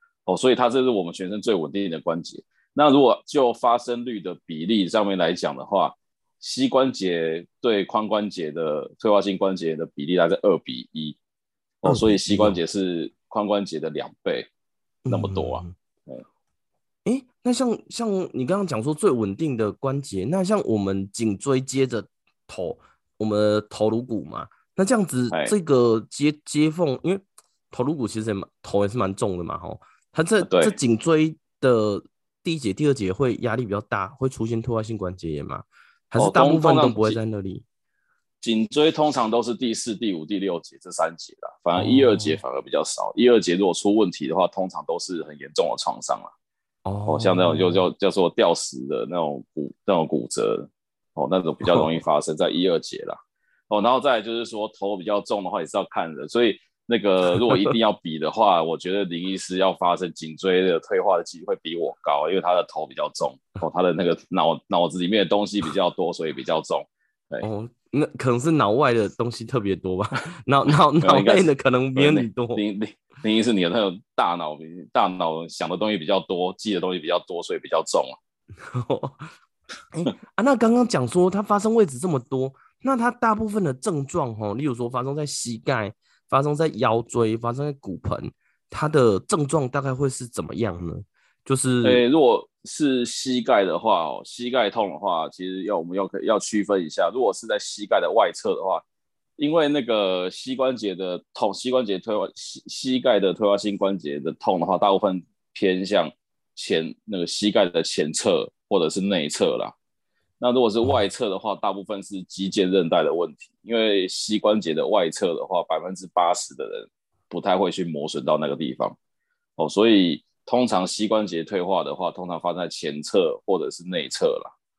哦，所以它这是我们全身最稳定的关节。那如果就发生率的比例上面来讲的话，膝关节对髋关节的退化性关节的比例大概二比一。哦，所以膝关节是髋关节的两倍那么多啊。嗯。哎，那像像你刚刚讲说最稳定的关节，那像我们颈椎接着头，我们的头颅骨嘛，那这样子这个接接缝，因为头颅骨其实也蛮头也是蛮重的嘛，吼，它这这颈椎的第一节、第二节会压力比较大，会出现退化性关节炎吗？还是大部分都不会在那里？颈椎通常都是第四、第五、第六节这三节啦，反而一二节反而比较少。一二节如果出问题的话，通常都是很严重的创伤了。哦，像那种就叫叫做吊死的那种骨那种骨折，哦，那种比较容易发生在一二节啦。哦，然后再来就是说头比较重的话也是要看的，所以那个 如果一定要比的话，我觉得林医师要发生颈椎的退化的几率会比我高，因为他的头比较重，哦，他的那个脑脑子里面的东西比较多，所以比较重。对，哦，那可能是脑外的东西特别多吧，脑 脑脑内的可能没有你多。原因是你的那种大脑，大脑想的东西比较多，记的东西比较多，所以比较重啊。欸、啊，那刚刚讲说它发生位置这么多，那它大部分的症状哦，例如说发生在膝盖、发生在腰椎、发生在骨盆，它的症状大概会是怎么样呢？就是，诶、如果是膝盖的话哦，膝盖痛的话，其实要我们要可要区分一下，如果是在膝盖的外侧的话。因为那个膝关节的痛，膝关节退化，膝膝盖的退化性关节的痛的话，大部分偏向前那个膝盖的前侧或者是内侧啦。那如果是外侧的话，大部分是肌腱韧带的问题。因为膝关节的外侧的话，百分之八十的人不太会去磨损到那个地方哦，所以通常膝关节退化的话，通常发生在前侧或者是内侧啦。